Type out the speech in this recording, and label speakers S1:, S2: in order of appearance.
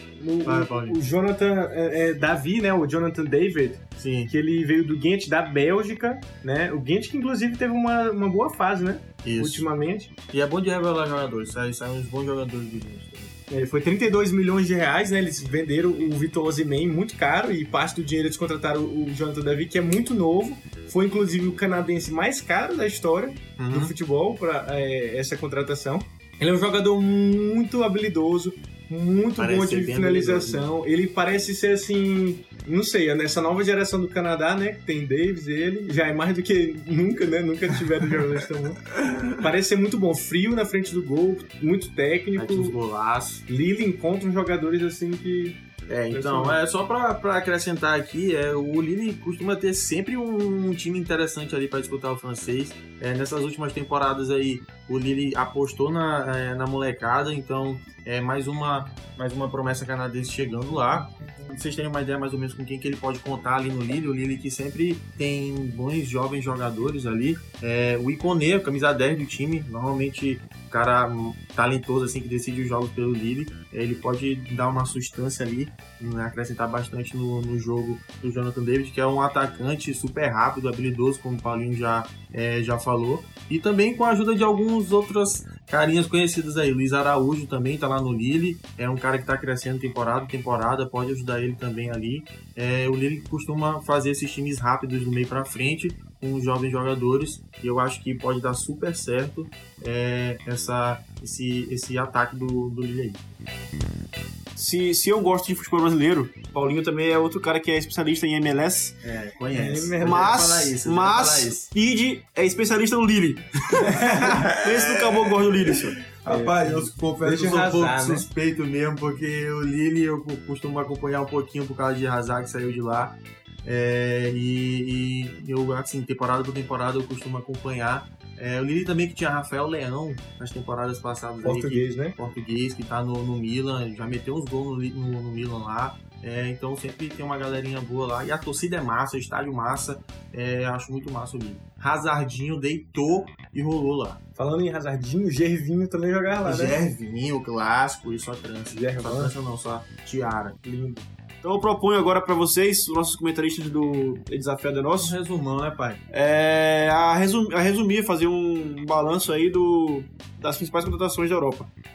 S1: O,
S2: Vai,
S1: o- o Jonathan é, é, Davi, né? O Jonathan David,
S2: Sim.
S1: que ele veio do Ghent da Bélgica, né? O Ghent que inclusive teve uma, uma boa fase, né?
S2: Isso.
S1: Ultimamente.
S2: E é bom de revelar jogadores. Sai uns bons jogadores do gente.
S1: É, foi 32 milhões de reais, né? Eles venderam o Vitor Osimhen muito caro e parte do dinheiro eles contrataram o Jonathan Davi, que é muito novo. Foi inclusive o canadense mais caro da história
S2: Uhum.
S1: do futebol para essa contratação. Ele é um jogador muito habilidoso, muito
S2: Parece
S1: bom de finalização. Ele parece ser assim, não sei, nessa nova geração do Canadá, né? Que tem Davis, ele já é mais do que nunca, né? Nunca tiveram jogadores tão bons. Parece ser muito bom, frio na frente do gol, muito técnico.
S2: Uns golaços.
S1: Lille encontra uns jogadores assim que
S2: É, então, é só pra, pra acrescentar aqui, é, o Lille costuma ter sempre um, um time interessante ali pra disputar o francês. É, nessas últimas temporadas aí, o Lille apostou na, é, na molecada, então é mais uma, mais uma promessa canadense chegando lá. Vocês terem uma ideia mais ou menos com quem que ele pode contar ali no Lille, o Lille que sempre tem bons jovens jogadores ali. É, o Iconê, camisa 10 do time, normalmente cara talentoso assim que decide os jogos pelo Lille, ele pode dar uma sustância ali, né, acrescentar bastante no, no jogo do Jonathan David, que é um atacante super rápido, habilidoso, como o Paulinho já, é, já falou. E também com a ajuda de alguns outros carinhas conhecidos aí. Luiz Araújo também tá lá no Lille, é um cara que tá crescendo temporada temporada, pode ajudar ele também ali. É, o Lille costuma fazer esses times rápidos do meio para frente, com os jovens jogadores, e eu acho que pode dar super certo é, essa, esse, esse ataque do, do Lille aí.
S3: Se, se eu gosto de futebol brasileiro, Paulinho também é outro cara que é especialista em MLS.
S2: É, conhece.
S1: É,
S3: Mas,
S2: isso,
S3: mas. Speed é especialista no Lille. Esse do Cabo gosta do Lille, senhor.
S2: Rapaz, eu confesso que eu sou um pouco
S1: né?
S2: suspeito mesmo, porque o Lille eu costumo acompanhar um pouquinho por causa de Hazard que saiu de lá. É, e, e eu, assim, temporada por temporada eu costumo acompanhar. É, o Lille também que tinha Rafael Leão nas temporadas passadas. aí, que-
S1: Português, né?
S2: português que tá no, no Milan, já meteu uns gols no, Li- no- no Milan lá. É, então sempre tem uma galerinha boa lá. E a torcida é massa, o estádio massa. É, acho muito massa o Lille. Hazardinho deitou e rolou lá.
S1: Falando em Hazardinho, Gervinho também jogava lá, né?
S2: Gervinho, clássico e só trança.
S1: Gervan.
S2: Só trança não, só tiara.
S1: Lindo.
S3: Então eu proponho agora pra vocês, os nossos comentaristas do Desafio é
S2: Um
S3: Nosso,
S2: resumão, né, pai?
S3: é, a, resum, a resumir, fazer um balanço aí do, das principais contratações da Europa.